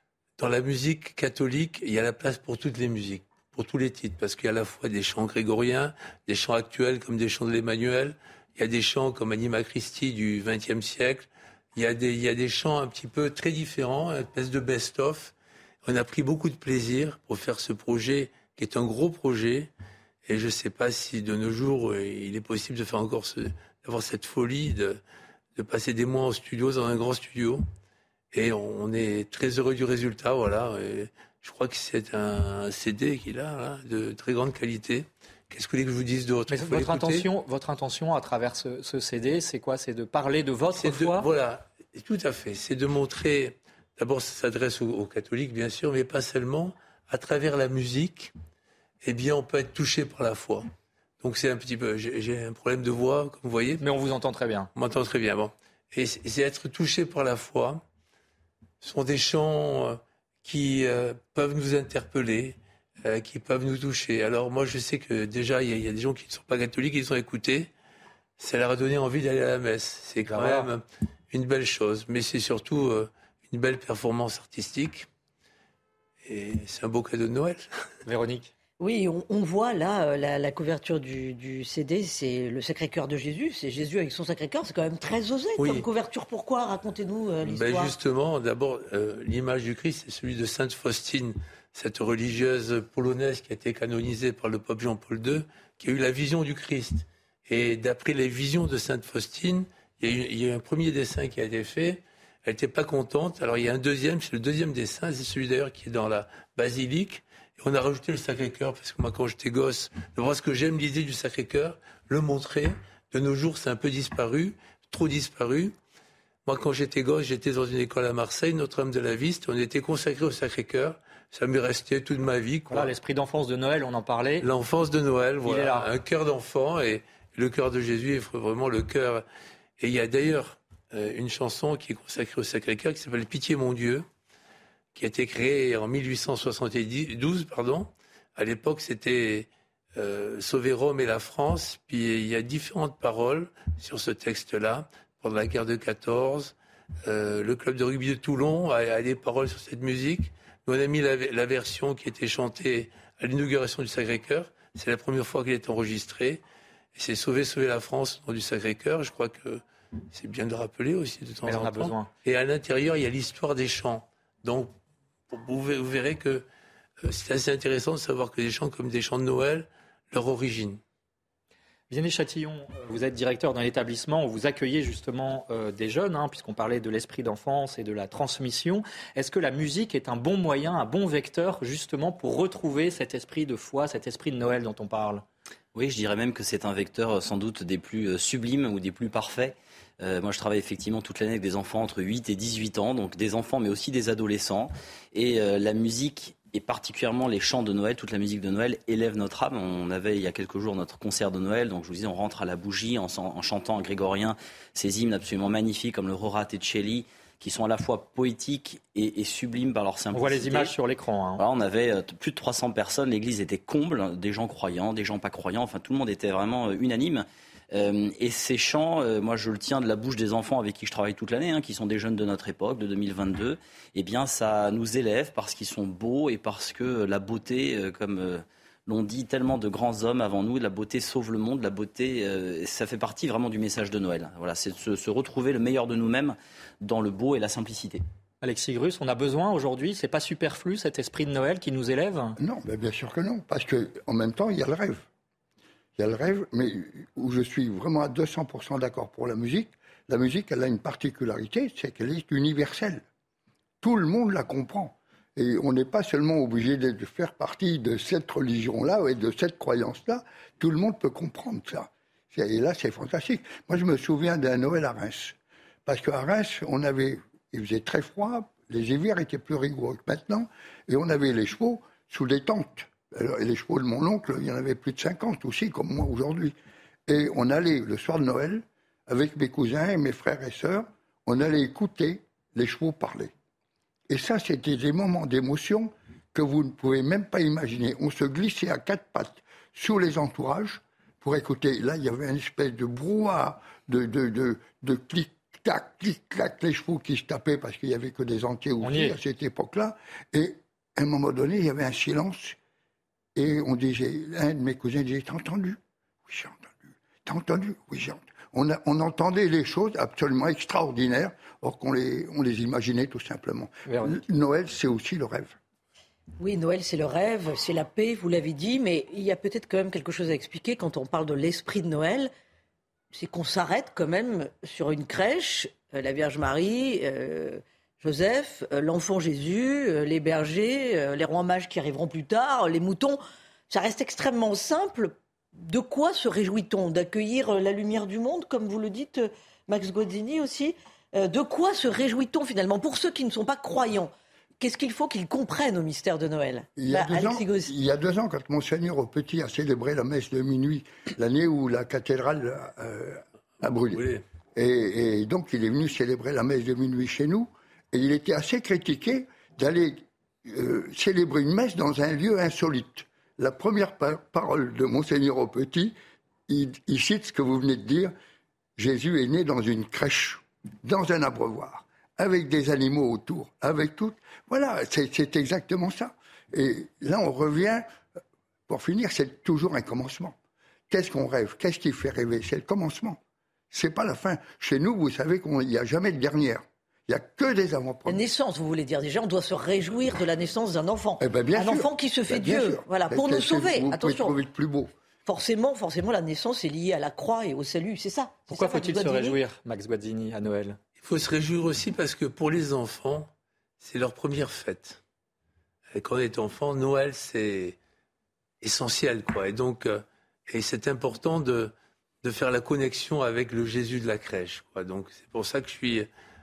Dans la musique catholique, il y a la place pour toutes les musiques, pour tous les titres, parce qu'il y a à la fois des chants grégoriens, des chants actuels comme des chants de l'Emmanuel, il y a des chants comme Anima Christi du XXe siècle, il y, a des, il y a des chants un petit peu très différents, une espèce de best-of. On a pris beaucoup de plaisir pour faire ce projet qui est un gros projet. Et je ne sais pas si de nos jours, euh, il est possible de faire encore ce, d'avoir cette folie de, de passer des mois en studio, dans un grand studio. Et on est très heureux du résultat, voilà. je crois que c'est un CD qu'il a, de très grande qualité. Qu'est-ce que vous voulez que je vous dise d'autre? Votre intention, votre intention à travers ce, CD, c'est quoi? C'est de parler de votre foi? Voilà, tout à fait. C'est de montrer D'abord, ça s'adresse aux, catholiques, bien sûr, mais pas seulement. À travers la musique, eh bien, on peut être touché par la foi. Donc, c'est un petit peu. J'ai un problème de voix, comme vous voyez. Mais on vous entend très bien. On m'entend très bien, bon. Et c'est être touché par la foi. Ce sont des chants euh, qui euh, peuvent nous interpeller, euh, qui peuvent nous toucher. Alors, moi, je sais que déjà, il y, a des gens qui ne sont pas catholiques, qui sont écoutés. Ça leur a donné envie d'aller à la messe. C'est quand même une belle chose. Mais c'est surtout une belle performance artistique. Et c'est un beau cadeau de Noël. Véronique oui, on, voit là euh, la, couverture du, CD, c'est le Sacré-Cœur de Jésus, c'est Jésus avec son Sacré-Cœur, c'est quand même très osé comme couverture. Pourquoi? Racontez-nous euh, ben, l'histoire. justement, d'abord, euh, l'image du Christ, c'est celui de Sainte Faustine, cette religieuse polonaise qui a été canonisée par le pape Jean-Paul II, qui a eu la vision du Christ. Et d'après les visions de Sainte Faustine, il y, a il y a eu un premier dessin qui a été fait elle n'était pas contente. Alors il y a un deuxième, c'est le deuxième dessin, c'est celui d'ailleurs qui est dans la basilique. On a rajouté le Sacré-Cœur, parce que moi quand j'étais gosse, ce que j'aime l'idée du Sacré-Cœur, le montrer. De nos jours, c'est un peu disparu, trop disparu. Moi, quand j'étais gosse, j'étais dans une école à Marseille, Notre-Dame de la Viste, on était consacré au Sacré-Cœur. Ça m'est resté toute ma vie. Voilà, l'esprit d'enfance de Noël, on en parlait. L'enfance de Noël, voilà. Un cœur d'enfant, et le cœur de Jésus est vraiment le cœur. Et il y a d'ailleurs euh, une chanson qui est consacrée au Sacré-Cœur qui s'appelle Pitié mon Dieu, qui a été créée en 1872, pardon. À l'époque, c'était euh, Sauver Rome et la France. Puis il y a différentes paroles sur ce texte-là. Pendant la guerre de 14, euh, le club de rugby de Toulon a, des paroles sur cette musique. Nous, on a mis la, version qui était chantée à l'inauguration du Sacré-Cœur. C'est la première fois qu'elle est enregistrée. C'est Sauver, sauver la France au nom du Sacré-Cœur. Je crois que c'est bien de rappeler aussi de temps en, temps. Besoin. Et à l'intérieur, il y a l'histoire des chants. Donc, vous verrez que euh, c'est assez intéressant de savoir que des chants comme des chants de Noël, leur origine. Vianney Châtillon, euh, vous êtes directeur d'un établissement où vous accueillez justement euh, des jeunes, hein, puisqu'on parlait de l'esprit d'enfance et de la transmission. Est-ce que la musique est un bon moyen, un bon vecteur justement pour retrouver cet esprit de foi, cet esprit de Noël dont on parle? Oui, je dirais même que c'est un vecteur sans doute des plus sublimes ou des plus parfaits euh, moi, je travaille effectivement toute l'année avec des enfants entre 8 et 18 ans, donc des enfants, mais aussi des adolescents. Et euh, la musique et particulièrement les chants de Noël, toute la musique de Noël élève notre âme. On avait il y a quelques jours notre concert de Noël, donc je vous disais, on rentre à la bougie en, chantant en grégorien ces hymnes absolument magnifiques comme le Rora Tecelli, qui sont à la fois poétiques et, sublimes par leur simplicité. On voit les images sur l'écran. Hein. on avait euh, plus de 300 personnes, l'église était comble, des gens croyants, des gens pas croyants, enfin tout le monde était vraiment unanime. Euh, et ces chants, euh, moi je le tiens de la bouche des enfants avec qui je travaille toute l'année, hein, qui sont des jeunes de notre époque, de 2022, eh bien ça nous élève parce qu'ils sont beaux et parce que la beauté, euh, comme l'ont dit tellement de grands hommes avant nous, la beauté sauve le monde, la beauté, ça fait partie vraiment du message de Noël. Voilà, c'est de se, retrouver le meilleur de nous-mêmes dans le beau et la simplicité. Alexis Grus, on a besoin aujourd'hui, c'est pas superflu cet esprit de Noël qui nous élève Non, mais bien sûr que non, parce qu'en même temps, il y a le rêve il y a le rêve, mais où je suis vraiment à 200% d'accord pour la musique. La musique, elle a une particularité, c'est qu'elle est universelle. Tout le monde la comprend. Et on n'est pas seulement obligé de faire partie de cette religion-là et de cette croyance-là. Tout le monde peut comprendre ça. Et là, c'est fantastique. Moi, je me souviens d'un Noël à Reims. Parce qu'à Reims, on avait, il faisait très froid, les hivers étaient plus rigoureux que maintenant, et on avait les chevaux sous des tentes. et les chevaux de mon oncle, il y en avait plus de 50 aussi, comme moi aujourd'hui. Et on allait, le soir de Noël, avec mes cousins et mes frères et sœurs, on allait écouter les chevaux parler. Et ça, c'était des moments d'émotion que vous ne pouvez même pas imaginer. On se glissait à quatre pattes sous les entourages pour écouter. Là, il y avait une espèce de brouhaha, de, de, de, de clic-clac, clic-clac, les chevaux qui se tapaient parce qu'il n'y avait que des entiers aussi à cette époque-là. Et à un moment donné, il y avait un silence. Et on disait, un de mes cousins disait, t'as entendu? Oui, j'ai entendu. T'as entendu? Oui, j'ai entendu. On, on, entendait les choses absolument extraordinaires, or qu'on les, on les imaginait tout simplement. Noël, c'est aussi le rêve. Oui, Noël, c'est le rêve, c'est la paix, vous l'avez dit, mais il y a peut-être quand même quelque chose à expliquer quand on parle de l'esprit de Noël. C'est qu'on s'arrête quand même sur une crèche, euh, la Vierge Marie, euh, Joseph, euh, l'enfant Jésus, les bergers, les rois mages qui arriveront plus tard, les moutons. Ça reste extrêmement simple. De quoi se réjouit-on? D'accueillir la lumière du monde, comme vous le dites, Max Godzini aussi? De quoi se réjouit-on finalement? Pour ceux qui ne sont pas croyants, qu'est-ce qu'il faut qu'ils comprennent au mystère de Noël? Il y, a bah, deux ans, il y a deux ans, quand Monseigneur au Petit a célébré la messe de minuit, l'année où la cathédrale a brûlé. et, donc il est venu célébrer la messe de minuit chez nous. Et il était assez critiqué d'aller euh, célébrer une messe dans un lieu insolite. La première parole de Monseigneur au Petit, il, cite ce que vous venez de dire Jésus est né dans une crèche, dans un abreuvoir, avec des animaux autour, avec tout. Voilà, c'est exactement ça. Et là, on revient, pour finir, c'est toujours un commencement. Qu'est-ce qu'on rêve? Qu'est-ce qui fait rêver? C'est le commencement. C'est pas la fin. Chez nous, vous savez qu'il n'y a jamais de dernière. Il n'y a que des avant-premières. La naissance, vous voulez dire déjà, on doit se réjouir de la naissance d'un enfant. Eh ben, bien un enfant qui se fait ben, Dieu, voilà, pour nous sauver. Vous Attention. Trouver le plus beau? Forcément, forcément, la naissance est liée à la croix et au salut, c'est ça. Pourquoi faut-il se réjouir, Max Guazzini, à Noël? Faut se réjouir aussi parce que pour les enfants, c'est leur première fête. Et quand on est enfant, Noël, c'est essentiel, quoi. Et donc, euh, et c'est important de, de faire la connexion avec le Jésus de la crèche, quoi. Donc, c'est pour ça que je suis